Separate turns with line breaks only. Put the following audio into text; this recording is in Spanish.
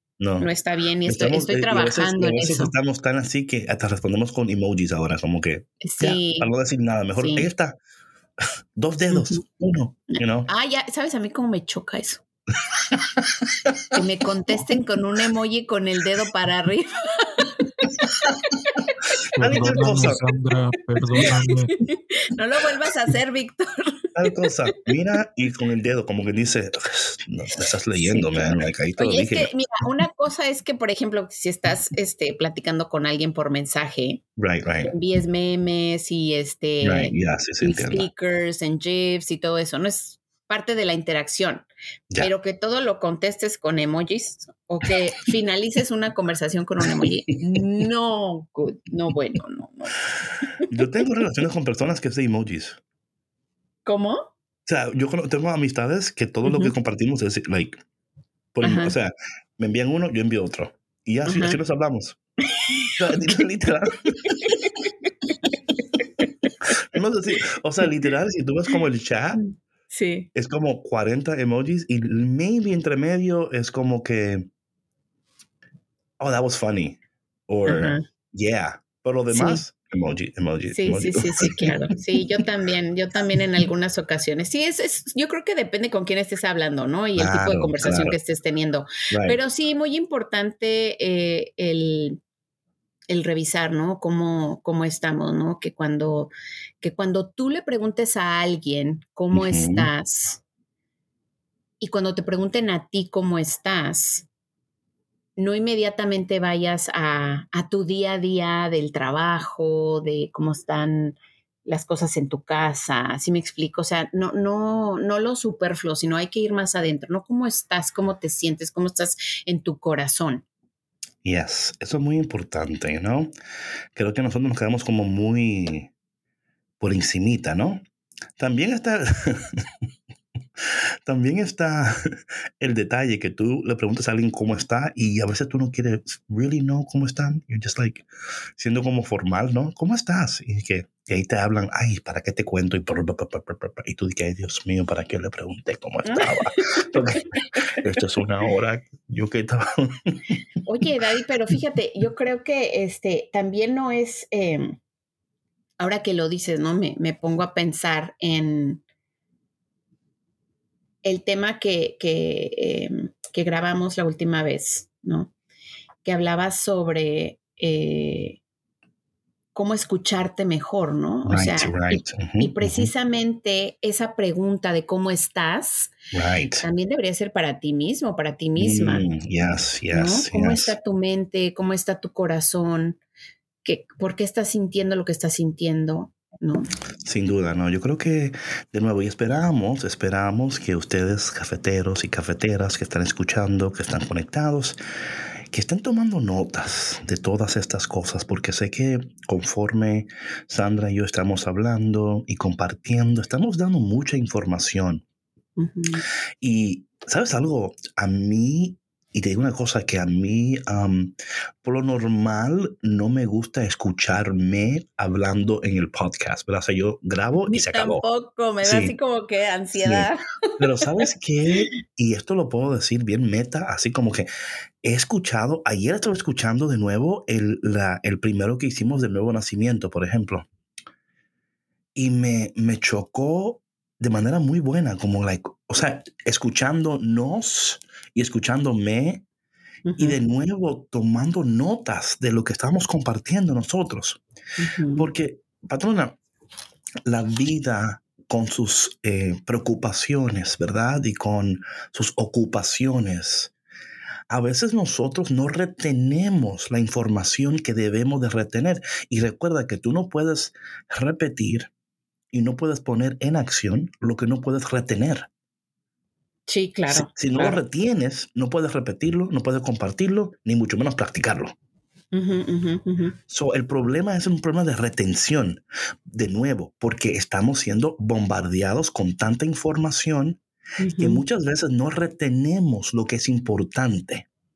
No,
no está bien y estoy, estamos, estoy trabajando
a veces, a veces
en eso.
Estamos tan así que hasta respondemos con emojis ahora, como que
sí.
ya, para no decir nada, mejor ahí está. Dos dedos, uh -huh. uno, you know?
Ah, ya, ¿sabes a mí cómo me choca eso? que me contesten con un emoji con el dedo para arriba.
Perdóname, Sandra, perdóname.
No lo vuelvas a hacer, Víctor.
Tal cosa, mira y con el dedo, como que dice, no, estás leyendo, sí, man. Like, ahí te
Oye,
lo
es que, mira, una cosa es que, por ejemplo, si estás este, platicando con alguien por mensaje,
right, right.
envíes memes y este
right, yeah, sí,
y stickers en GIFs y todo eso, no es parte de la interacción,
ya.
pero que todo lo contestes con emojis o que finalices una conversación con un emoji, no, good, no bueno, no, no.
Yo tengo relaciones con personas que hacen emojis.
¿Cómo?
O sea, yo tengo amistades que todo uh -huh. lo que compartimos es like, por, o sea, me envían uno, yo envío otro. Y así, así nos hablamos. literal. no sé si, o sea, literal, si tú ves como el chat,
sí.
es como 40 emojis y maybe entre medio es como que oh, that was funny. Or, yeah. Pero lo demás, emoji, emoji.
Sí, sí, sí, sí, claro. Sí, yo también, yo también en algunas ocasiones. Sí, es, es yo creo que depende con quién estés hablando, ¿no? Y el tipo de conversación que estés teniendo. Pero sí, muy importante eh, el, el revisar, ¿no? Cómo, cómo estamos, ¿no? Que cuando, que cuando tú le preguntes a alguien cómo estás y cuando te pregunten a ti cómo estás, no inmediatamente vayas a, tu día a día del trabajo, de cómo están las cosas en tu casa, así me explico, o sea, no, no, no lo superfluo, sino hay que ir más adentro, ¿no? ¿Cómo estás? ¿Cómo te sientes? ¿Cómo estás en tu corazón?
Yes, eso es muy importante, ¿no? Creo que nosotros nos quedamos como muy por encimita, ¿no? También está, También está el detalle que tú le preguntas a alguien cómo está y a veces tú no quieres really know cómo están. You're just like siendo como formal, ¿no? ¿Cómo estás? Y que ahí te hablan, ay, ¿para qué te cuento? Y, y tú dices, ay, Dios mío, ¿para qué le pregunté cómo estaba? esto es una hora, yo que estaba...
Oye, Daddy, pero fíjate, yo creo que este también no es, em, ahora que lo dices, ¿no? Me, me pongo a pensar en el tema que, em, que, grabamos la última vez, ¿no? Que hablaba sobre eh, cómo escucharte mejor, ¿no? o sea, y, precisamente esa pregunta de cómo estás también debería ser para ti mismo, para ti misma. Mm,
yes, yes,
¿Cómo está tu mente? ¿Cómo está tu corazón? ¿Qué, ¿Por qué estás sintiendo lo que estás sintiendo? ¿No?
Sin duda, no. Yo creo que, de nuevo, y esperamos, esperamos que ustedes, cafeteros y cafeteras que están escuchando, que están conectados, que estén tomando notas de todas estas cosas, porque sé que conforme Sandra y yo estamos hablando y compartiendo, estamos dando mucha información. Y, ¿sabes algo? A mí y te digo una cosa que a mí, por lo normal, no me gusta escucharme hablando en el podcast, ¿verdad? O sea, yo grabo y se acabó.
Tampoco, me da así como que ansiedad.
Pero ¿sabes qué? Y esto lo puedo decir bien meta, así como que he escuchado, ayer estaba escuchando de nuevo el, la, el primero que hicimos del nuevo nacimiento, por ejemplo. Y me, me chocó de manera muy buena, como, like, o sea, escuchándonos y escuchándome y de nuevo tomando notas de lo que estamos compartiendo nosotros. Porque, patrona, la vida con sus eh, preocupaciones, ¿verdad? Y con sus ocupaciones. A veces nosotros no retenemos la información que debemos de retener. Y recuerda que tú no puedes repetir y no puedes poner en acción lo que no puedes retener.
Sí, claro.
Si, no lo retienes, no puedes repetirlo, no puedes compartirlo, ni mucho menos practicarlo. el problema es un problema de retención, de nuevo, porque estamos siendo bombardeados con tanta información que muchas veces no retenemos lo que es importante.